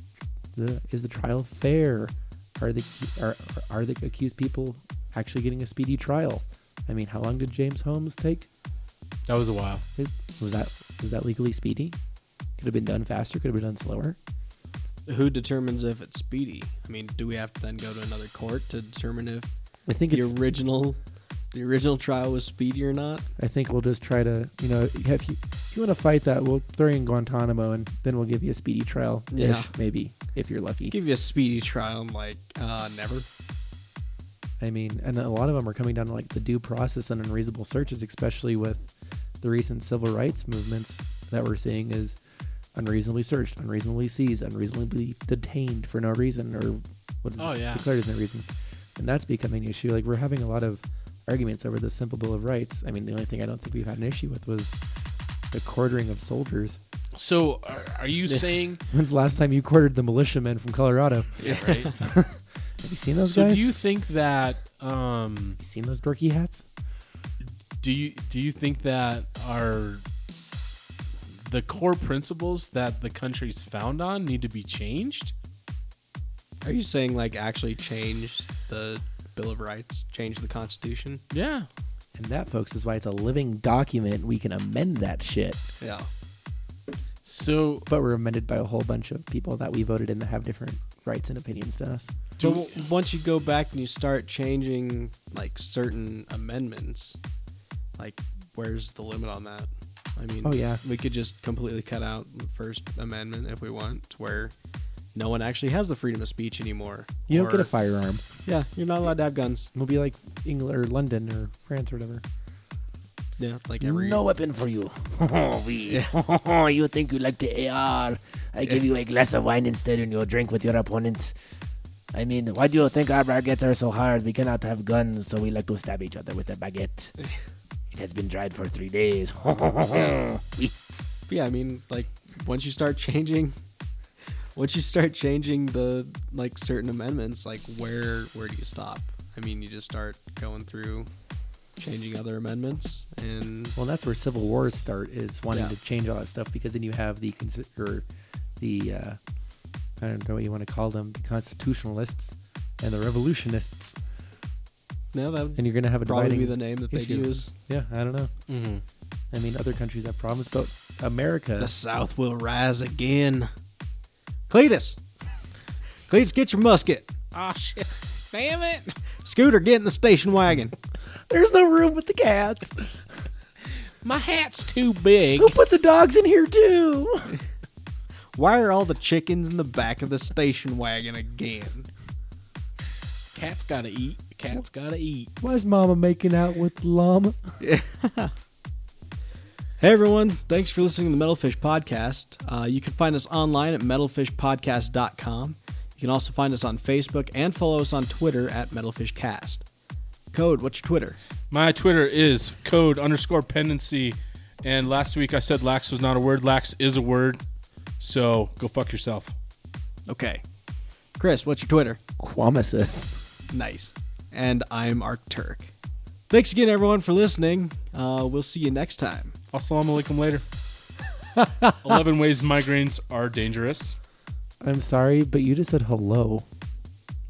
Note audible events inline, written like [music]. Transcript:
the is the trial fair? Are the are are the accused people actually getting a speedy trial? I mean, how long did James Holmes take? That was a while. Is, was that was that legally speedy? Could have been done faster. Could have been done slower. Who determines if it's speedy? I mean, do we have to then go to another court to determine if I think the it's. original the original trial was speedy or not? I think we'll just try to you know if you if you want to fight that, we'll throw you in Guantanamo and then we'll give you a speedy trial. Yeah. maybe if you're lucky. Give you a speedy trial, I'm like, uh, never. I mean, and a lot of them are coming down to like the due process and unreasonable searches, especially with the recent civil rights movements that we're seeing is unreasonably searched, unreasonably seized, unreasonably detained for no reason or what is Oh, it? yeah. declared as no reason. And that's becoming an issue. Like we're having a lot of arguments over the simple Bill of Rights. I mean, the only thing I don't think we've had an issue with was the quartering of soldiers. [laughs] So are, are you saying? When's the last time you quartered the militiamen from Colorado? Yeah, right. [laughs] Have you seen those so guys? do you think that? Um, you seen those dorky hats? do you do you think that our the core principles that the country's found on need to be changed? Are you saying like actually change the Bill of Rights, change the Constitution? Yeah. And that, folks, is why it's a living document. We can amend that shit. Yeah. So But we're amended by a whole bunch of people that we voted in that have different rights and opinions than us. Do- but w- once you go back and you start changing like certain amendments, like where's the limit on that? I mean, Oh, yeah. we could just completely cut out the First Amendment if we want, to where no one actually has the freedom of speech anymore. You don't get Or- a firearm. Yeah, you're not allowed to have guns. We'll be like England or London or France or whatever. Yeah, like every No weapon for you. [laughs] Oh, we. [laughs] you think you like the AR? I give you a glass of wine instead and you drink with your opponent. I mean, why do you think our baguettes are so hard? We cannot have guns, so we like to stab each other with a [laughs] baguette. It has been dried for three days. [laughs] We- But yeah, I mean, like once you start changing, [laughs] once you start changing the like certain amendments, like where where do you stop? I mean, you just start going through changing other amendments, and Well, that's where civil wars start, is wanting Yeah. to change all that stuff because then you have the, consi- or the uh, I don't know what you want to call them, the constitutionalists and the revolutionists. no, that would And you're going to have a probably dividing be the name that they issue. use. Yeah, I don't know. I mean, other countries have problems, but America. The South will rise again. Cletus, Cletus, get your musket. Oh shit. Damn it. Scooter, get in the station wagon. There's no room with the cats. my hat's too big. Who put the dogs in here, too? [laughs] Why are all the chickens in the back of the station wagon again? Cat's gotta eat. Cat's gotta eat. Why's Mama making out with the llama? Hey everyone, thanks for listening to the Metalfish Podcast. Uh, you can find us online at metalfishpodcast.com. You can also find us on Facebook and follow us on Twitter at MetalfishCast. Code, what's your Twitter? My Twitter is code underscore pendency. And last week I said lax was not a word. Lax is a word. So go fuck yourself. Okay. Chris, what's your Twitter? Quamasis. Nice. And I'm Arcturk. Thanks again, everyone, for listening. Uh, we'll see you next time. Assalamu alaikum [laughs] later. 11 ways migraines are dangerous. I'm sorry, but you just said hello.